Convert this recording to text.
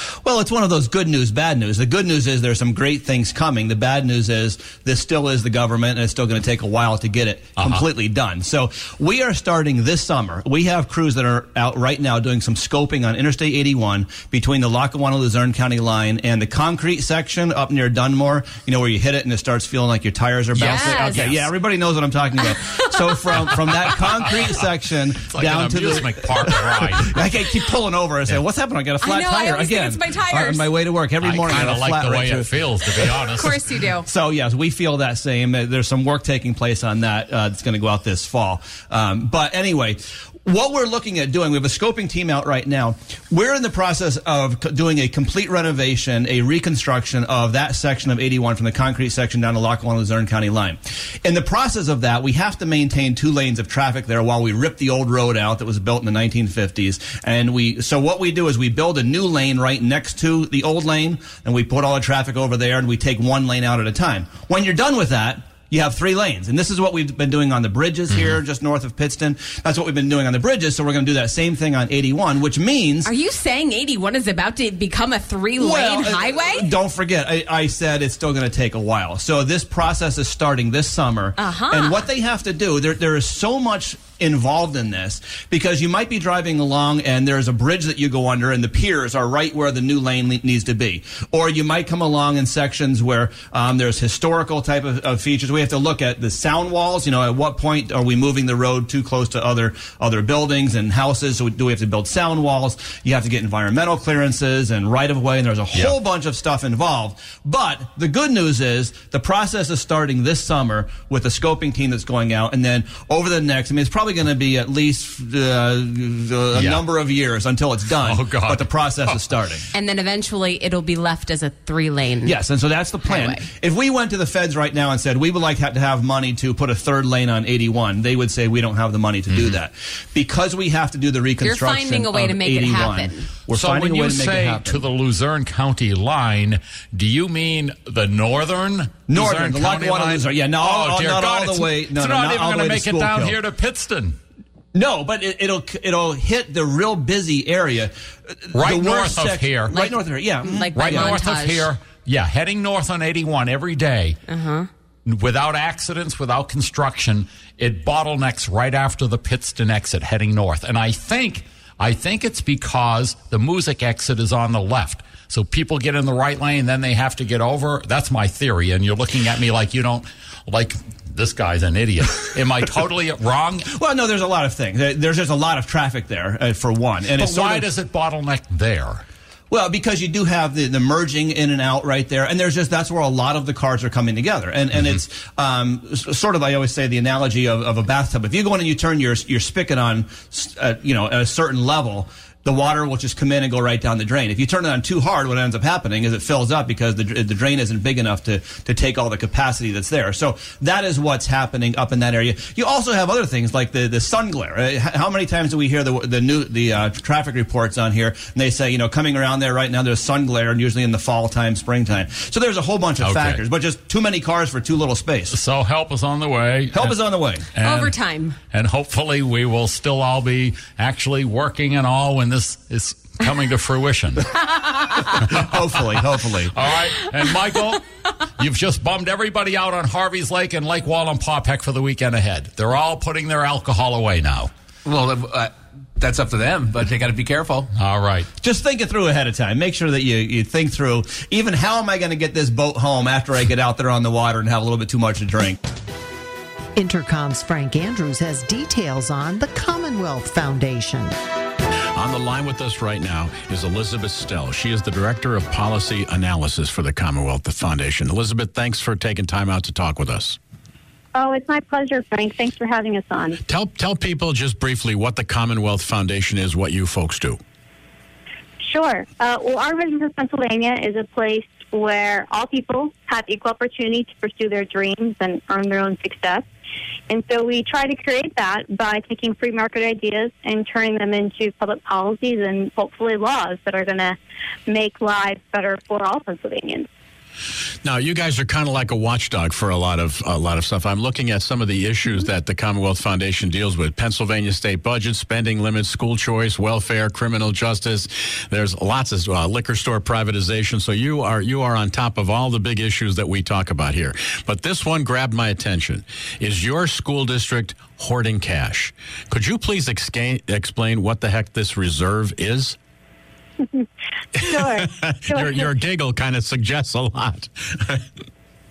Well, it's one of those good news, bad news. The good news is there's some great things coming. The bad news is this still is the government, and it's still going to take a while to get it Uh-huh. completely done. So we are starting this summer. We have crews that are out right now doing some scoping on Interstate 81 between the Lackawanna Luzerne County line and the concrete section up near Dunmore. You know where you hit it and it starts feeling like your tires are bouncing. Yes. Okay, yeah, everybody knows what I'm talking about. so from from that concrete section like down an to amusement the park ride. I can't keep pulling over and say, "What's happened? I got a flat know, I tire think again." it's my tires. On my way to work every morning. I kind got of like flat the way it feels, to be honest. Of course you do. So yes, we feel that same. There's some work taking place on that. Uh, that's going to go out this fall. Um, but anyway, what we're looking at doing, we have a scoping team out right now. We're in the process of doing a complete renovation, a reconstruction of that section of 81 from the concrete section down to Lock Lackawanna Luzerne County line. In the process of that, we have to maintain two lanes of traffic there while we rip the old road out that was built in the 1950s. And we, so what we do is we build a new lane right next to the old lane, and we put all the traffic over there, and we take one lane out at a time. When you're done with that, you have three lanes. And this is what we've been doing on the bridges here, just north of Pittston. That's what we've been doing on the bridges. So we're going to do that same thing on 81, which means. Are you saying 81 is about to become a three lane Well, uh, highway? Don't forget, I, I said it's still going to take a while. So this process is starting this summer. Uh-huh. And what they have to do, there, there is so much involved in this because you might be driving along and there's a bridge that you go under and the piers are right where the new lane le- needs to be. Or you might come along in sections where um, there's historical type of, of features. We have to look at the sound walls. You know, at what point are we moving the road too close to other other buildings and houses? So do we have to build sound walls? You have to get environmental clearances and right of way, and there's a whole bunch of stuff involved. But the good news is the process is starting this summer with a scoping team that's going out, and then over the next, I mean, it's probably going to be at least uh, a Yeah. number of years until it's done. Oh, God. But the process is starting. And then eventually it'll be left as a three lane. Yes, and so that's the plan. Highway. If we went to the feds right now and said we would like to have money to put a third lane on 81, they would say we don't have the money to do that because we have to do the reconstruction. You're finding a way of to make it happen. We're so finding when a way you to make it say happen. to the Luzerne County line, do you mean the northern Northern, Luzerne the County Lackawanna line? Luzerne. Yeah, no, oh, all- dear not God, all the way- no, it's no, not not even going to make it Schuylkill. down here to Pittston. No, but it, it'll it'll hit the real busy area, Right the north of sec- here. right north of here. Yeah, mhm. Like right by north of here. Yeah, heading north on 81 every day. Uh-huh. Without accidents, without construction, it bottlenecks right after the Pittston exit heading north. And I think I think it's because the Moosic exit is on the left. So people get in the right lane, then they have to get over. That's my theory. And you're looking at me like you don't like this guy's an idiot. Am I totally wrong? Well, no, there's a lot of things. There's just a lot of traffic there uh, for one, and But why of- does it bottleneck there? Well, because you do have the, the merging in and out right there, and there's just that's where a lot of the cars are coming together, and and Mm-hmm. it's um, sort of I always say the analogy of, of a bathtub. If you go in and you turn your your spigot on, uh, you know, at a certain level. The water will just come in and go right down the drain. If you turn it on too hard, what ends up happening is it fills up because the, the drain isn't big enough to, to take all the capacity that's there. So that is what's happening up in that area. You also have other things like the, the sun glare. Uh, How many times do we hear the, the new, the uh, traffic reports on here and they say, you know, coming around there right now, there's sun glare and usually in the fall time, springtime. So there's a whole bunch of Okay. factors, but just too many cars for too little space. So help is on the way. Help is on the way. And- Overtime. And hopefully we will still all be actually working and all when this is coming to fruition. hopefully, hopefully. All right. And Michael, you've just bummed everybody out on Harvey's Lake and Lake Wallenpaupack for the weekend ahead. They're all putting their alcohol away now. Well, uh, that's up to them, but they got to be careful. All right. Just think it through ahead of time. Make sure that you, you think through even how am I going to get this boat home after I get out there on the water and have a little bit too much to drink. Entercom's Frank Andrews has details on the Commonwealth Foundation. On the line with us right now is Elizabeth Stelle. She is the Director of Policy Analysis for the Commonwealth Foundation. Elizabeth, thanks for taking time out to talk with us. Oh, it's my pleasure, Frank. Thanks for having us on. Tell tell people just briefly what the Commonwealth Foundation is, what you folks do. Sure. Uh, well, our vision for Pennsylvania is a place where all people have equal opportunity to pursue their dreams and earn their own success. And so we try to create that by taking free market ideas and turning them into public policies and hopefully laws that are going to make lives better for all Pennsylvanians. Now, you guys are kind of like a watchdog for a lot of a lot of stuff. I'm looking at some of the issues that the Commonwealth Foundation deals with: Pennsylvania state budget, spending limits, school choice, welfare, criminal justice. There's lots of uh, liquor store privatization. So you are you are on top of all the big issues that we talk about here. But this one grabbed my attention: is your school district hoarding cash? Could you please exca- explain what the heck this reserve is? Sure. sure. your, your giggle kind of suggests a lot.